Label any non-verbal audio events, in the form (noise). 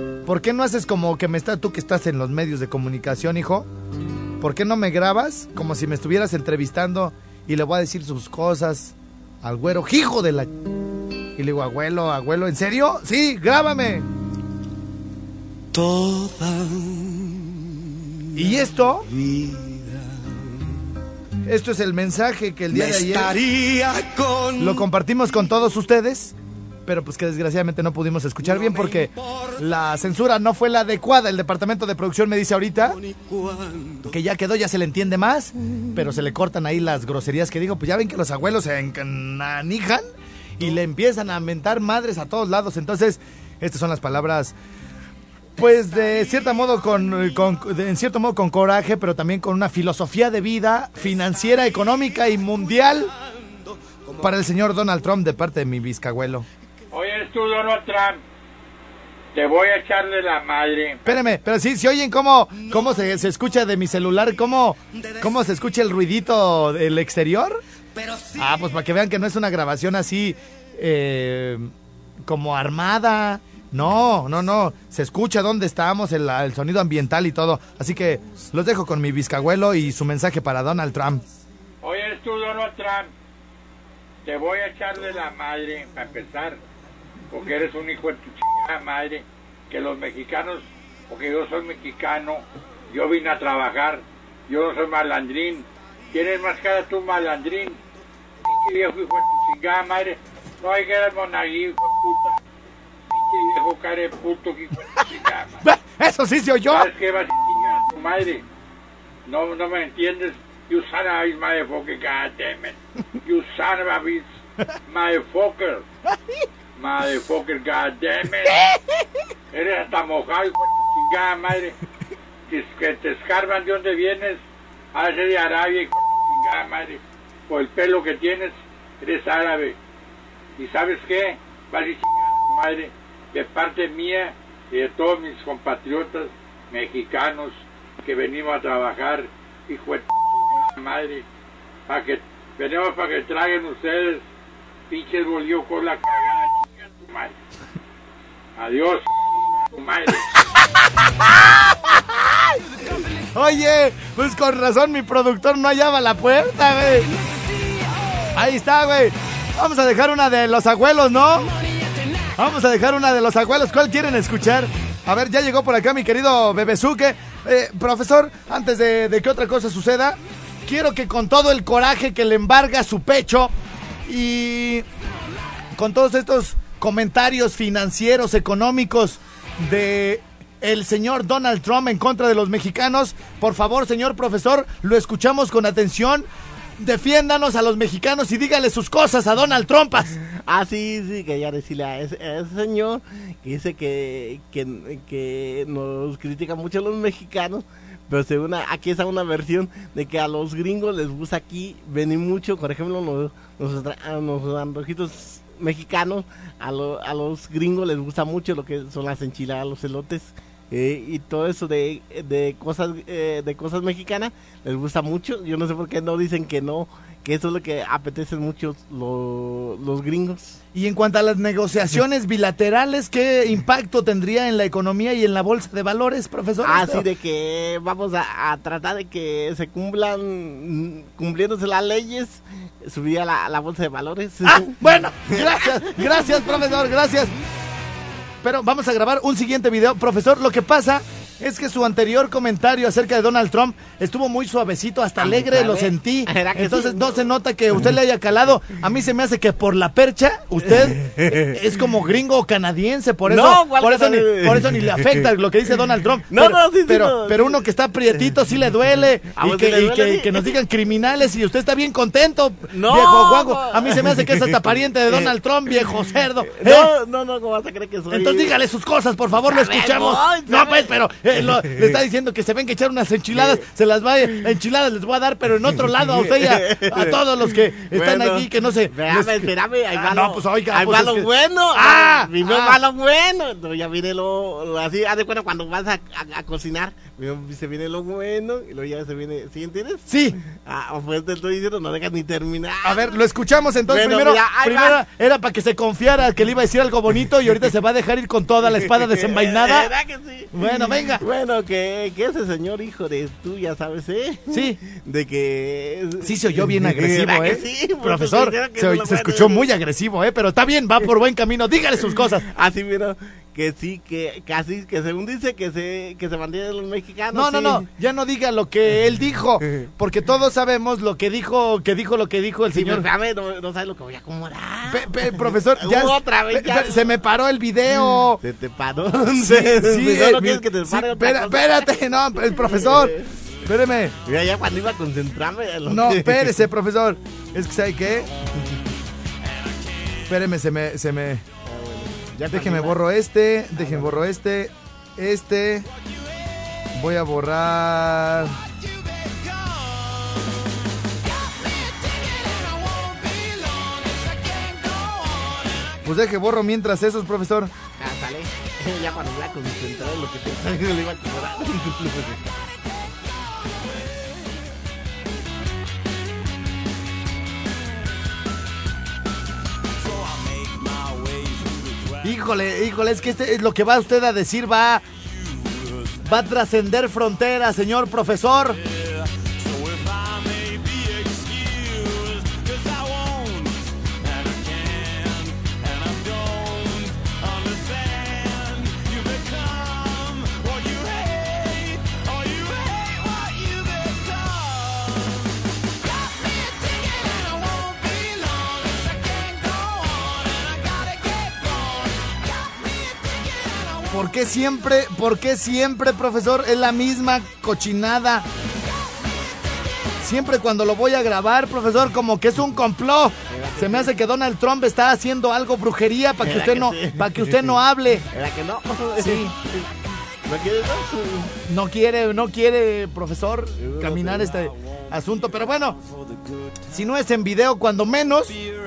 ¿Por qué no haces como que me está tú que estás en los medios de comunicación, hijo? ¿Por qué no me grabas como si me estuvieras entrevistando y le voy a decir sus cosas al güero, hijo de la... Y le digo, abuelo, abuelo, ¿en serio? Sí, grábame. Toda ¿Y esto? Esto es el mensaje que el día de ayer estaría con lo compartimos con todos ustedes, pero pues que desgraciadamente no pudimos escuchar bien porque la censura no fue la adecuada. El departamento de producción me dice ahorita que ya quedó, ya se le entiende más, pero se le cortan ahí las groserías que digo. Pues ya ven que los abuelos se encanijan y le empiezan a mentar madres a todos lados. Entonces, estas son las palabras pues de cierto modo con, con- de- en cierto modo con coraje, pero también con una filosofía de vida financiera, económica y mundial para el señor Donald Trump de parte de mi biscabuelo. Oye, tú, Donald Trump, te voy a echar de la madre. Espérame, pero sí, si oyen cómo, cómo se, se escucha de mi celular, cómo, cómo se escucha el ruidito del exterior. Ah, pues para que vean que no es una grabación así eh, como armada. No, no, no. Se escucha dónde estamos, el, el sonido ambiental y todo. Así que los dejo con mi biscabuelo y su mensaje para Donald Trump. Oye, tú, Donald Trump, te voy a echar de la madre para empezar, porque eres un hijo de tu chingada madre, que los mexicanos, porque yo soy mexicano, yo vine a trabajar, yo no soy malandrín, tienes más cara tú malandrín, pinche viejo hijo de tu chingada madre, no hay que eres monaguillo, hijo de puta, pinche viejo cara de puto, que hijo de tu chingada madre. (laughs) Eso sí se oyó. ¿Sabes qué vas a chingar a tu madre? No, no me entiendes. You son of a motherfucker, goddammit. You son of a bitch, motherfucker. (laughs) Motherfucker, goddammit. Eres hasta mojado, hijo de tu chingada madre. Que, te escarban de dónde vienes. A ser de Arabia, hijo chingada madre. Por el pelo que tienes, eres árabe. ¿Y sabes qué? A tu madre. De parte mía y de todos mis compatriotas mexicanos que venimos a trabajar, hijo de madre, para que venimos para que traigan ustedes, pinches volvió con la cagada, tu madre. Adiós, tu madre. (laughs) Oye, pues con razón mi productor no hallaba la puerta, güey. Ahí está, güey. Vamos a dejar una de los abuelos, ¿no? Vamos a dejar una de los abuelos. ¿Cuál quieren escuchar? A ver, ya llegó por acá mi querido Bebezuque. Eh, profesor, antes de que otra cosa suceda, quiero que con todo el coraje que le embarga su pecho y con todos estos comentarios financieros, económicos de el señor Donald Trump en contra de los mexicanos, por favor, señor profesor, lo escuchamos con atención. Defiéndanos a los mexicanos y dígale sus cosas a Donald Trumpas. Ah, sí, sí, quería decirle a ese, señor que dice que, que, nos critica mucho a los mexicanos, pero según aquí está una versión de que a los gringos les gusta aquí venir mucho, por ejemplo, los, los, los antojitos mexicanos, a, lo- a los gringos les gusta mucho lo que son las enchiladas, los elotes. Eh, y todo eso de, de cosas eh, de cosas mexicanas les gusta mucho yo no sé por qué no dicen que no que eso es lo que apetecen mucho lo- los gringos Y en cuanto a las negociaciones (laughs) bilaterales, ¿qué impacto tendría en la economía y en la bolsa de valores, profesor? Así? Ah, de que vamos a, a tratar de que se cumplan, cumpliéndose las leyes, subiría la, la bolsa de valores. Ah, (laughs) bueno, gracias, gracias, profesor, gracias. Pero vamos a grabar un siguiente video. Profesor, lo que pasa es que su anterior comentario acerca de Donald Trump estuvo muy suavecito, hasta alegre lo sentí. (laughs) ¿Era que Entonces sí? no se nota que usted le haya calado. A mí se me hace que por la percha, usted (laughs) es como gringo canadiense, por eso, No, ¿cuál por eso, ni, por eso ni le afecta lo que dice Donald Trump. No, pero, no, sí, sí, pero, pero uno que está prietito sí le duele. (laughs) ¿A y que, y que- nos digan criminales y usted está bien contento, No, viejo guango. no. A mí se me hace que es hasta pariente de Donald Trump, viejo cerdo. ¿eh? No, no, no, ¿cómo vas a creer que soy? Entonces dígale sus cosas, por favor, lo escuchamos. No, pues, pero eh, lo- le está diciendo que se ven que echar unas enchiladas, se las va, enchiladas les voy a dar, pero en otro lado a usted a, a todos los que están Bueno, aquí, que no sé. Espérame, espérame, ahí Ah, va no, lo, pues, oiga, ahí pues, va es lo que- bueno. Ah, primero ah. va lo bueno. No, ya viene lo, lo así, haz de cuenta cuando vas a, a- a cocinar, se viene lo bueno y luego ya se viene, ¿sí entiendes? Sí. Ah, pues te estoy diciendo, no dejas ni terminar. A ver, lo escuchamos entonces. Bueno, primero mira, primero va. era para que se confiara que le iba a decir algo bonito y ahorita se va a dejar ir con toda la espada (laughs) desenvainada. ¿Verdad que sí? Bueno, venga. Bueno, que, que ese señor hijo de tú, ya sabes, ¿eh? Sí. De que... Sí se oyó bien agresivo, ¿Verdad que ¿eh? sí? Por eso Profesor, que se, no escuchó muy agresivo, ¿eh? Pero está bien, va por buen camino. Dígale sus cosas. Así, mira, que sí, que casi, que según dice que se, que se mantienen los mexicanos. No, no, sí. no, ya no diga lo que él dijo, (laughs) porque todos sabemos lo que dijo, que dijo lo que dijo el Sí, señor. espérame, no, no sabes lo que voy a acomodar. Profesor, (laughs) ya Otra vez, ya. se me paró el video. Se te paró. Sí, (laughs) Sí, sí, no, no eh, que te sí, pare otra espera- cosa. espérate, no, el profesor. (laughs) Espéreme. Mira, ya cuando iba a concentrarme. lo No, espérese, profesor. Es que, ¿sabe qué? Espéreme, se me, se me... Ya Déjeme iba- borro este, déjeme borro este, este. Voy a borrar... Pues deje borro mientras esos, profesor. Ah, sale. (laughs) Ya cuando iba en lo que te (laughs) lo iba a acomodar. Híjole, híjole, es que este, lo que va usted a decir va, va a trascender fronteras, señor profesor. Qué siempre, por qué siempre, profesor, es la misma cochinada? Siempre cuando lo voy a grabar, profesor, como que es un complot. Se me hace que Donald Trump está haciendo algo brujería para que ¿Verdad usted que no, sí? para que usted no hable. ¿Verdad que no? Sí. (laughs) ¿No quieres? No quiere, no quiere, profesor, caminar este asunto. Pero bueno, si no es en video, cuando menos,